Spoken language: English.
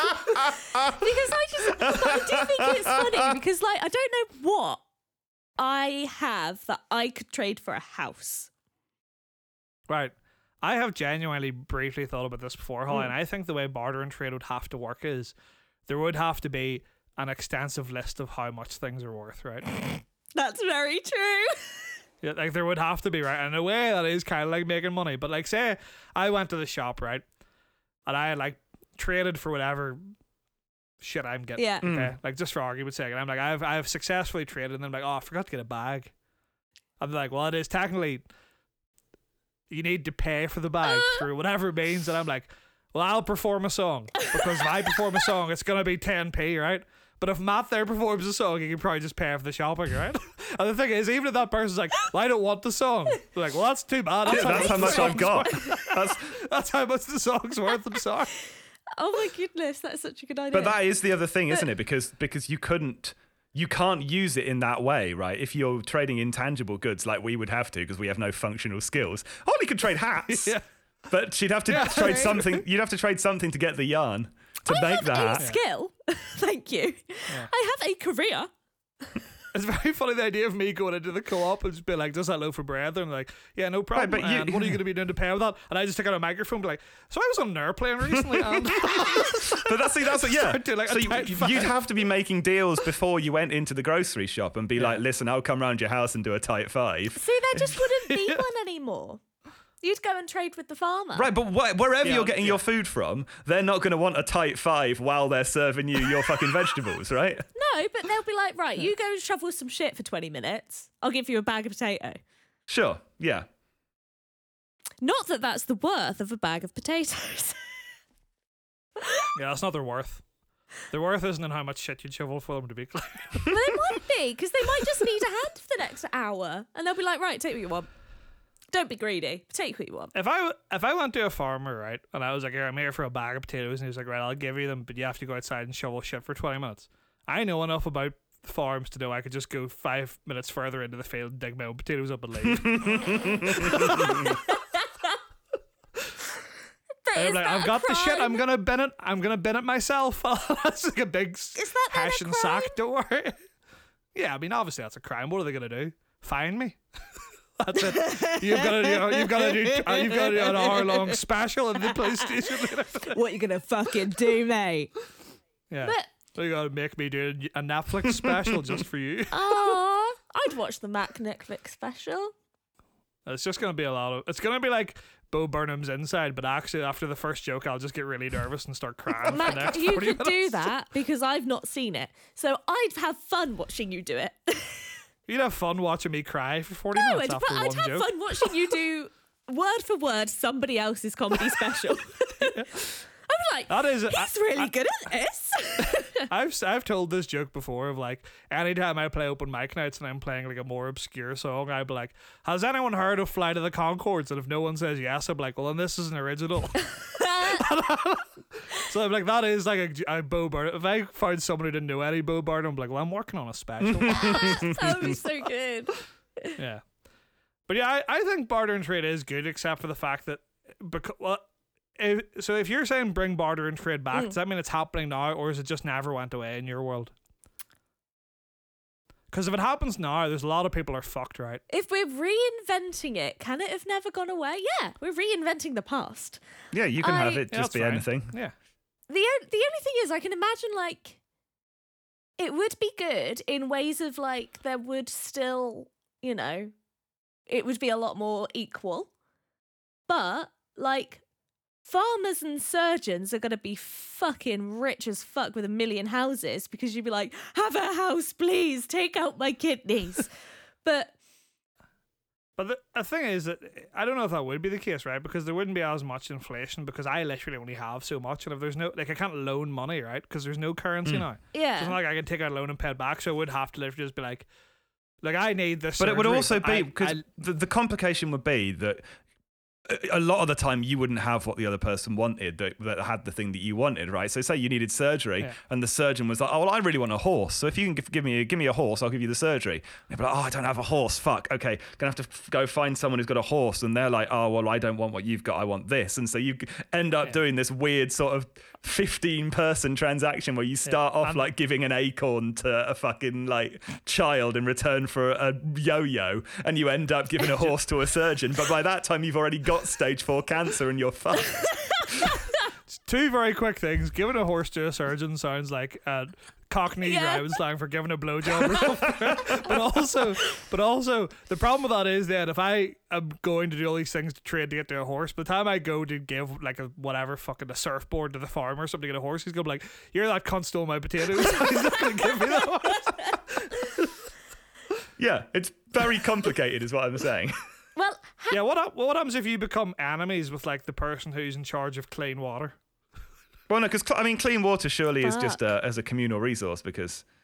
I just I do think it's funny because like I don't know what I have that I could trade for a house. Right. I have genuinely briefly thought about this before, Holly, and I think the way barter and trade would have to work is there would have to be an extensive list of how much things are worth, right? That's very true. Yeah, like there would have to be, right? In a way, that is kind of like making money. But like, say I went to the shop, right, and I like traded for whatever shit I'm getting. Yeah. Mm. Okay. Like just for argument's sake, and I'm like, I've I've successfully traded, and then I'm like, oh, I forgot to get a bag. I'm like, well, it is technically you need to pay for the bag through whatever means, and I'm like, well, I'll perform a song because if I perform a song, it's gonna be 10p, right? But if Matt there performs a song, he can probably just pay for the shopping, right? and the thing is, even if that person's like, well, I don't want the song, they're like, well, that's too bad. That's, That's how the much I've song's got. That's, worth. That's how much the song's worth. I'm sorry. Oh my goodness, that's such a good idea. but that is the other thing, isn't it? Because because you couldn't you can't use it in that way, right? If you're trading intangible goods like we would have to because we have no functional skills. Holly could trade hats. Yeah. But she'd have to Yeah. trade something you'd have to trade something to get the yarn to I make have the a hat. skill. Thank you. I have a career. It's very funny the idea of me going into the co-op and just being like, "Does that loaf for bread?" And like, "Yeah, no problem." but you- and what are you going to be doing to pair with that? And I just take out a microphone, and be like, "So I was on an airplane recently." and But that's the that's the- yeah. Start doing, like, so a you, tight five. would have to be making deals before you went into the grocery shop and be like, "Listen, I'll come round your house and do a tight five. See, there just wouldn't be one anymore. You'd go and trade with the farmer. Right, but wh- wherever Yeah, you're getting your food from, they're not going to want a tight five while they're serving you your fucking vegetables, right? No, but they'll be like, right, you go and shovel some shit for 20 minutes. I'll give you a bag of potato. Sure, yeah. Not that that's the worth of a bag of potatoes. yeah, that's not their worth. Their worth isn't in how much shit you shovel for them to be clear. but it might be, because they might just need a hand for the next hour. And they'll be like, right, take what you want. Don't be greedy. Take what you want. If I if I went to a farmer right, and I was like, "Here, I'm here for a bag of potatoes," and he was like, "Right, I'll give you them, but you have to go outside and shovel shit for 20 minutes." I know enough about farms to know I could just go five minutes further into the field, dig my own potatoes up, and leave. But I'm is like, that I've a got the shit. crime? I'm gonna bin it. I'm gonna bin it myself. Oh, That's like a big s- Is that then a hash and sack. Don't worry. Yeah, I mean, obviously that's a crime. What are they gonna do? Fine me. that's it. You've got to do. You've got to do. uh, You've got to do an hour long special in the police station. later. What you gonna fucking do, mate? yeah. But- so you gotta make me do a Netflix special just for you. Aww, I'd watch the Mac Netflix special. It's just gonna be a lot of. It's gonna be like Bo Burnham's Inside, but actually after the first joke, I'll just get really nervous and start crying. for the Mac, next you 40 could do minutes. that because I've not seen it, so I'd have fun watching you do it. You'd have fun watching me cry for forty I would, minutes but after I'd one have joke. fun watching you do word for word somebody else's comedy special. I'm like, That is- he's I- really I- good at this. I've s- I've told this joke before of like anytime I play open mic nights and I'm playing like a more obscure song, I'd be like, "Has anyone heard of Flight of the Concords?" And if no one says yes, I'm like, "Well, then this is an original." so I'm like, "That is like a, a Bo Burnham." If I found someone who didn't know any Bo Burnham, I'm like, "Well, I'm working on a special." that would be so good. yeah, but yeah, I, I think barter and trade is good, except for the fact that because well. If, so if you're saying bring barter and trade Hmm. back, does that mean it's happening now, or is it just never went away in your world? Because if it happens now, there's a lot of people are fucked, right? If we're reinventing it, can it have never gone away? Yeah, we're reinventing the past. Yeah, you can have I- it Yeah, just that's be fine. anything. Yeah, the on- the only thing is I can imagine like it would be good in ways of like there would still you know it would be a lot more equal but like farmers and surgeons are going to be fucking rich as fuck with a million houses because you'd be like have a house please take out my kidneys but but the, the thing is that I don't know if that would be the case, right? Because there wouldn't be as much inflation because I literally only have so much, and if there's no like, I can't loan money, right? Because there's no currency Hmm. now. So it's yeah not like I can take out a loan and pay it back, so I would have to literally just be like, like I need this. But it would surgery, also be I- because I- the, the complication would be that a- a lot of the time you wouldn't have what the other person wanted that, that had the thing that you wanted, right? So say you needed surgery Yeah. and the surgeon was like, "Oh, well, I really want a horse. So if you can give, give me a, give me a horse, I'll give you the surgery." They'd be like, "Oh, I don't have a horse. Fuck. Okay, gonna have to f- go find someone who's got a horse." And they're like, "Oh, well, I don't want what you've got. I want this." And so you g- end up doing this weird sort of fifteen-person transaction where you start off and- like giving an acorn to a fucking like child in return for a yo-yo and you end up giving a horse to a surgeon but by that time you've already got stage 4 cancer and you're fucked Two very quick things. Giving a horse to a surgeon sounds like a Cockney Yeah. driving slang for giving a blowjob or something. but also, but also, the problem with that is that if I am going to do all these things to trade to get to a horse, by the time I go to give like a whatever fucking a surfboard to the farmer or something to get a horse, he's gonna be like, "You're that cunt stole my potatoes." he's not gonna give me that. One. Yeah, it's very complicated, is what I'm saying. Well, ha- Yeah, what hap- what happens if you become enemies with like the person who's in charge of clean water? Well, no, because I mean, clean water surely is just Fuck. a, as a communal resource because